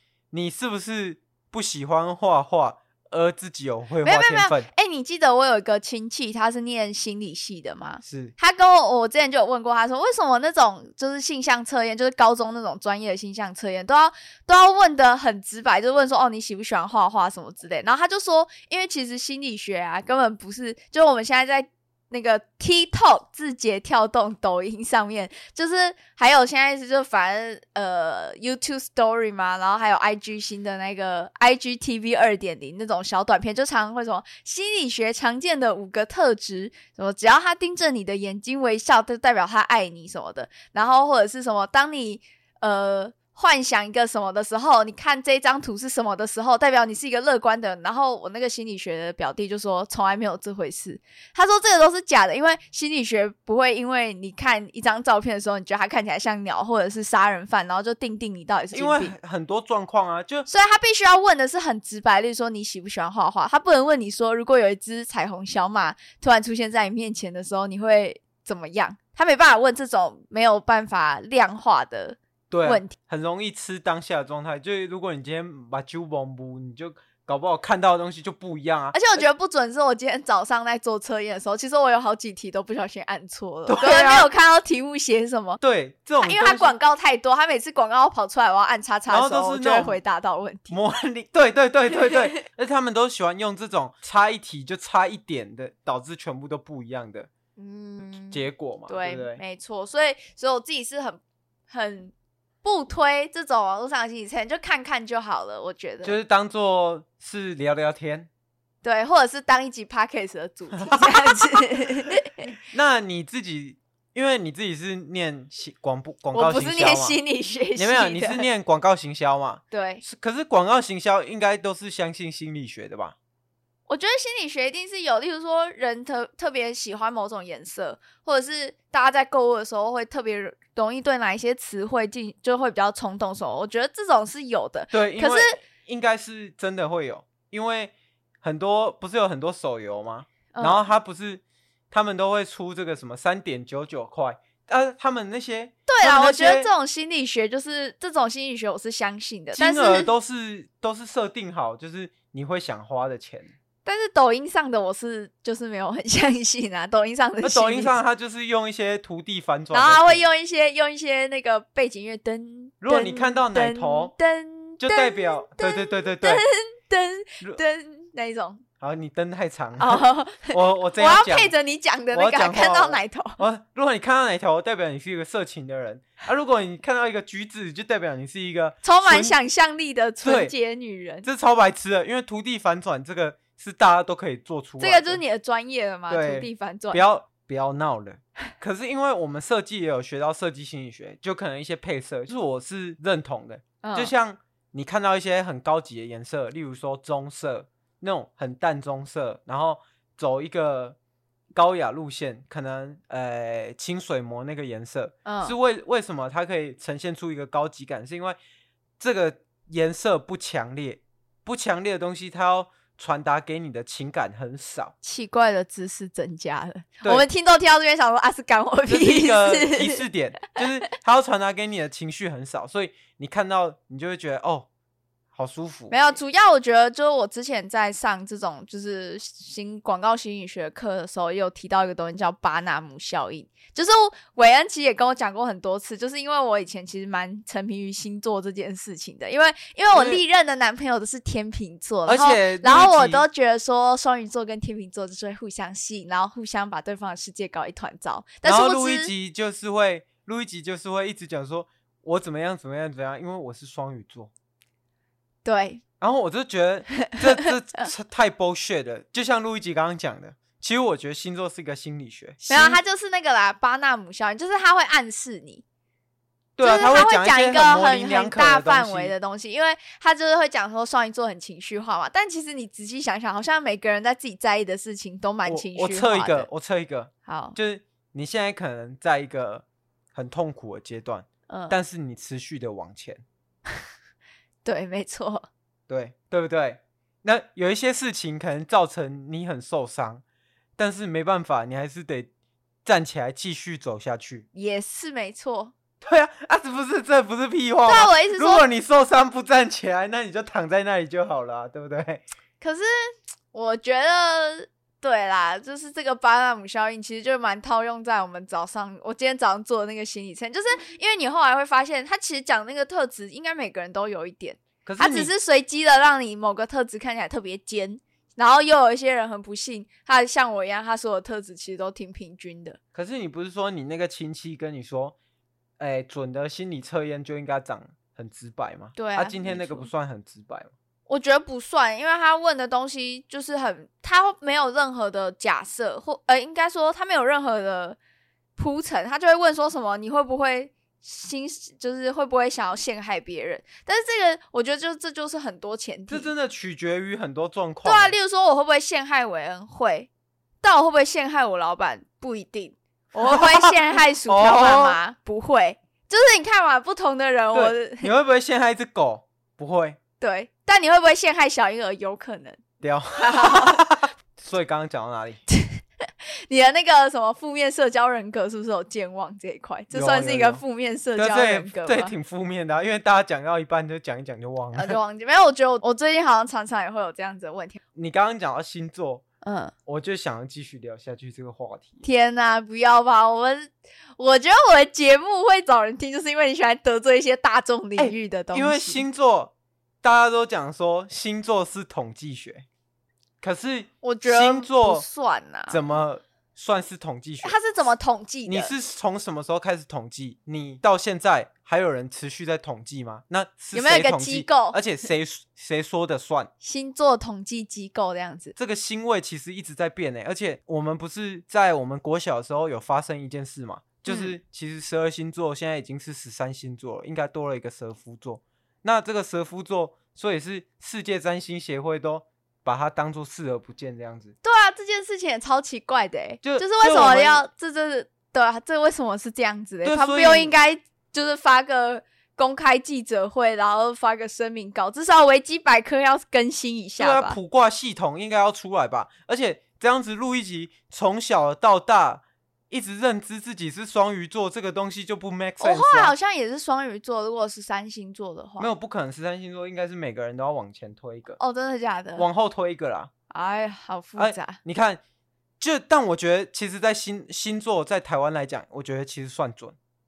你是不是不喜欢画画，而自己有绘画没有没有没天有分？哎、你记得我有一个亲戚，他是念心理系的吗？是他跟我，我之前就有问过，他说为什么那种就是性向测验，就是高中那种专业的性向测验，都要都要问的很直白，就是问说哦你喜不喜欢画画什么之类。然后他就说，因为其实心理学啊根本不是，就是我们现在在那个 TikTok 字节跳动、抖音上面，就是还有现在是就反正呃 YouTube Story 嘛，然后还有 IG 新的那个 IGTV 二点零那种小短片，就常常会什么心理学常见的五个特质，什么只要他盯着你的眼睛微笑，就代表他爱你什么的，然后或者是什么，当你呃。幻想一个什么的时候，你看这张图是什么的时候，代表你是一个乐观的人。然后我那个心理学的表弟就说，从来没有这回事。他说这个都是假的，因为心理学不会因为你看一张照片的时候，你觉得他看起来像鸟或者是杀人犯，然后就定定你到底是精因为病。很很多状况啊，就所以他必须要问的是很直白，例如说你喜不喜欢画画，他不能问你说如果有一只彩虹小马突然出现在你面前的时候，你会怎么样？他没办法问这种没有办法量化 的，对啊、问题很容易吃当下的状态。就是如果你今天把酒蒙不，你就搞不好看到的东西就不一样啊而。且我觉得不准是我今天早上在做测验的时候，其实我有好几题都不小心按错了，对我啊根本没有看到题目写什么。对，这种因为他东西广告太多，他每次广告跑出来，我要按叉叉的时然候，后我都是就那种会回答到问题。 模拟，对对对对对， 而且他们都喜欢用这种差一题就差一点的，导致全部都不一样的嗯，结果嘛，对对，不对？没错。所以，所以我自己是很很不推这种网络上的心理测验，就看看就好了。我觉得，就是当做是聊聊天。对，或者是当一集 podcast 的主题这样子。那你自己，因为你自己是念行广播广我告不行是销念嘛，心理学系你的，没有，你是念广告行销嘛？对。是，可是广告行销应该都是相信心理学的吧？我觉得心理学一定是有，例如说人特特别喜欢某种颜色，或者是大家在购物的时候会特别容易对哪一些词汇进就会比较冲动什么。我觉得这种是有的，对，因可为是应该是真的会有，因为很多不是有很多手游吗？嗯、然后它不是他们都会出这个什么三点九九块，呃，他们那些对他啊，们那我觉得些这种心理学就是这种心理学，我是相信的。但金额是都是都是设定好，就是你会想花的钱。但是抖音上的我是就是没有很相信啊， 抖音上的那心抖理音上，它就是用一些土地反转，然后他会。用一些用一些那个背景音乐噔。如果你噔看到奶头噔，噔就代表对对对对对，噔如噔那 一种好，你灯太长了，哦， 我我我这样要讲，配着你讲的我那要个讲话看到哦奶头，哦，如果你看到奶头，代表你是一个色情的人啊；如果你看到一个橘子，就代表你是一个 充满纯想象力的纯对洁女人，这超白痴的，因为土地反转这个是大家都可以做出来这的，个就是你的专业了嘛？对土地反转不，要不要闹了。可是因为我们设计也有学到设计心理学，就可能一些配色，就是我是认同的。嗯就像你看到一些很高级的颜色，例如说棕色那种很淡棕色，然后走一个高雅路线，可能呃清水膜那个颜色，嗯是为为什么它可以呈现出一个高级感？是因为这个颜色不强烈，不强烈的东西它要传达给你的情感很少，奇怪的知识增加了。对我们听众听到这边想说啊，是干我这是屁一 个提事？示点，就是他要传达给你的情绪很少，所以你看到你就会觉得哦，好舒服没。有，主要我觉得就是我之前在上这种就是心广告心理学课的时候，也有提到一个东西叫巴纳姆效应。就是韦恩其实也跟我讲过很多次，就是因为我以前其实蛮沉迷于星座这件事情的，因为因为我因为历任的男朋友都是天秤座，而然后且然录一后我集都觉得说双鱼座跟天秤座就是会互相吸引，然后互相把对方的世界搞一团糟。但然是后不录一知集就是会录一集就是会一直讲说我怎么样怎么样怎么样，因为我是双鱼座。对然后我就觉 得这这这太 bullshit 了，就像路易吉刚刚讲的，其实我觉得星座是一个心理学，没有，啊星他就是那个啦，巴纳姆效应，就是他会暗示你，对啊，就是他会会讲一一些个模棱很两很可的大东范西围的东西，因为他就是会讲说双鱼座很情绪化嘛，但其实你仔细想想，好像每个人在自己在意的事情都蛮情绪我我化的。测一个，我测一个，好，就是你现在可能在一个很痛苦的阶段，嗯，但是你持续的往前，对，没错，对对不对？那有一些事情可能造成你很受伤，但是没办法，你还是得站起来继续走下去。 也是没错。对啊，啊，这不是这不是屁话吗？对啊，我一直哦如说果你受伤不站起来，那你就躺在那里就好了啊、对不对？可是我觉得对啦，就是这个巴纳姆效应，其实就蛮套用在我们早上我今天早上做的那个心理测验，就是因为你后来会发现，他其实讲那个特质，应该每个人都有一点，可是他你啊只是随机的让你某个特质看起来特别尖。然后又有一些人很不幸，他像我一样，他所有特质其实都挺平均的。可是你不是说你那个亲戚跟你说，哎，准的心理测验就应该长很直白吗？对他、啊今天没那个错不算很直白吗？我觉得不算，因为他问的东西就是很，他没有任何的假设或呃，应该说他没有任何的铺陈，他就会问说什么你会不会心就是会不会想要陷害别人？但是这个我觉得就这就是很多前提，这真的取决于很多状况。对啊，例如说我会不会陷害韦恩会，但我会不会陷害我老板不一 定，我会不会陷害薯条妈妈、不会，就是你看嘛，不同的人我哦对你会不会陷害一只狗？不会，对，但你会不会陷害小婴儿有可能。 掉。所以刚刚讲到哪里？你的那个什么负面社交人格是不是有健忘这一块？这有啊算是一有个有负面社对，交这也人格这也吧？ 挺负面的啊、因为大家讲到一半就讲一讲就忘我了。呃就忘记，没有。我觉得我我最近好像常常也会有这样子的问题。 你刚刚讲到星座，嗯，我就想要继续聊下去这个话题。天哪、不要吧！我们我觉得我的节目会找人听，就是因为你喜欢得罪一些大众领哎域的东西。因为星座大家都讲说星座是统计学，可是我觉得星座不算呐、怎么算是统计学？它是怎么统计的？你是从什么时候开始统计？你到现在还有人持续在统计吗？那是有没有谁一个统计机构 而且谁谁说的算？星座统计机构这样子。这个星位其实一直在变呢、欸而且我们不是在我们国小的时候有发生一件事嘛，嗯就是其实十二星座现在已经是十三星座了，应该多了一个蛇夫座。那这个蛇夫座，所以是世界占星协会都把它当做视而不见这样子。对啊，这件事情也超奇怪的、欸，就就是就为什我么们要这这是对啊，这为什么是这样子的、对他不所以用应该就是发个公开记者会，然后发个声明稿，至少维基百科要更新一对下啊，吧。卜卦系统应该要出来吧？而且这样子录一集，从小到大一直认知自己是双鱼座，这个东西就不 make 我 sense 后来啊、哦好像也是双鱼座，如果是三星座的话，没有，不可能十三星座应该是每个人都要往前推一个，哦，真的假的？往后推一个啦。哎，好复哎杂。你看，就但我觉得，其实，在星星座在台湾来讲，我觉得其实算准。